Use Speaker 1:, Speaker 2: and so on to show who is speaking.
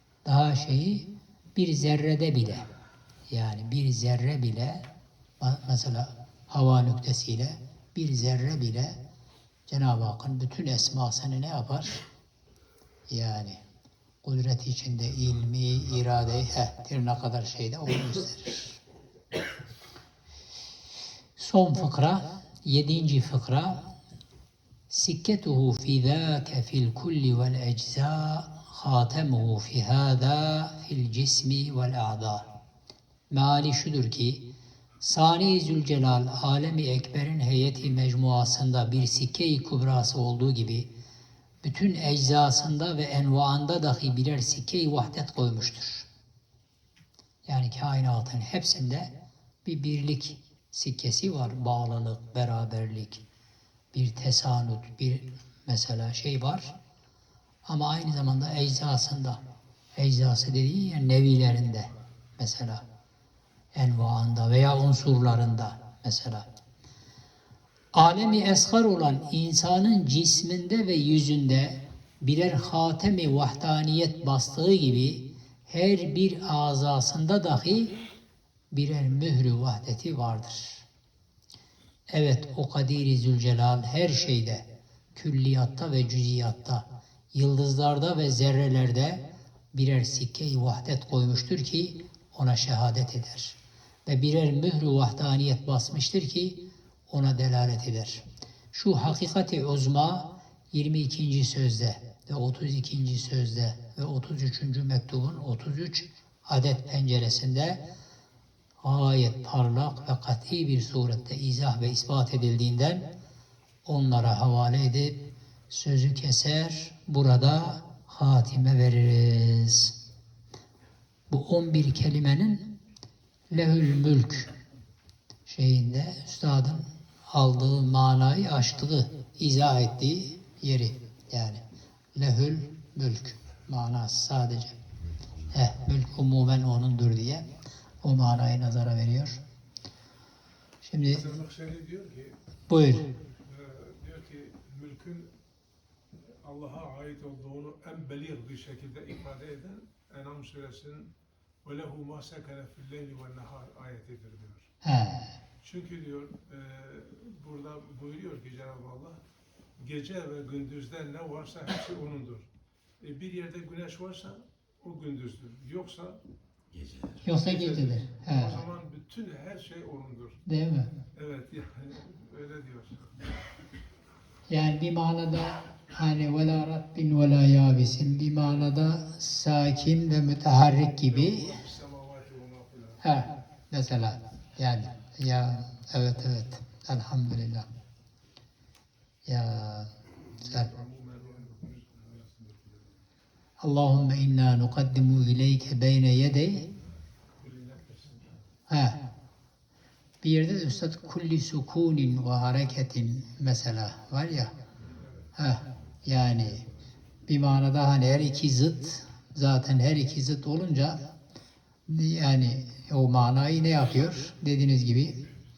Speaker 1: daha şeyi bir zerrede bile Yani bir zerre bile mesela hava nüktesiyle bir zerre bile Cenab-ı Hakk'ın bütün esmasını ne yapar? Yani kudret içinde ilmi, iradeyi, heh, ne kadar şeyde onu gösterir. Son fıkra, yedinci fıkra. Sikketuhu fi zâke fil kulli vel eczâ, hâtemuhu fi hâdâ fil cismi vel a'dâ. Meali şudur ki, Sani Zülcelal Alemi Ekber'in heyeti mecmuasında bir sikke-i kubrası olduğu gibi bütün eczasında ve envaında dahi birer sikke-i vahdet koymuştur. Yani kainatın hepsinde bir birlik sikkesi var. Bağlılık, beraberlik, bir tesanut, bir mesela şey var. Ama aynı zamanda eczasında, eczası dediği yer nevilerinde mesela envaında veya unsurlarında mesela. Alemi esgar olan insanın cisminde ve yüzünde birer hatemi vahdaniyet bastığı gibi her bir azasında dahi birer mührü vahdeti vardır. Evet o Kadiri Zülcelal her şeyde, külliyatta ve cüziyatta, yıldızlarda ve zerrelerde birer sikke-i vahdet koymuştur ki ona şehadet eder. Ve birer mührü vahdaniyet basmıştır ki ona delalet eder. Şu hakikati uzma 22. sözde ve 32. sözde ve 33. mektubun 33 adet penceresinde gayet parlak ve kat'i bir surette izah ve ispat edildiğinden onlara havale edip sözü keser, burada hatime veririz. Bu 11 kelimenin lehül mülk şeyinde üstadın aldığı manayı açtığı, izah ettiği yeri yani lehül mülk manası sadece. Eh, mülk umumen onundur diye o manayı nazara veriyor. Şimdi
Speaker 2: ki,
Speaker 1: buyur.
Speaker 2: e, diyor ki mülkün Allah'a ait olduğunu en belir bir şekilde ifade eden Enam suresinin ve lehu ma sekene fil leyli ve nehar ayetidir diyor.
Speaker 1: He,
Speaker 2: Çünkü diyor e, burada buyuruyor ki Cenab-ı Allah gece ve gündüzde ne varsa hepsi O'nundur. E, bir yerde güneş varsa o gündüzdür. Yoksa
Speaker 1: yoksa gecedir. He,
Speaker 2: o zaman bütün her şey O'nundur.
Speaker 1: değil mi?
Speaker 2: Evet yani öyle diyor.
Speaker 1: Yani bir manada hani ve la rabbin ve la yabisin bir manada sakin ve müteharrik gibi. Ha mesela yani ya evet evet elhamdülillah. Ya güzel Allahümme inna nukaddimu ileyke beyne yedey. Ha bir yerde de Üstad kulli sukunin ve hareketin mesela var ya ha yani bir manada hani her iki zıt zaten her iki zıt olunca yani o manayı ne yapıyor? Dediğiniz gibi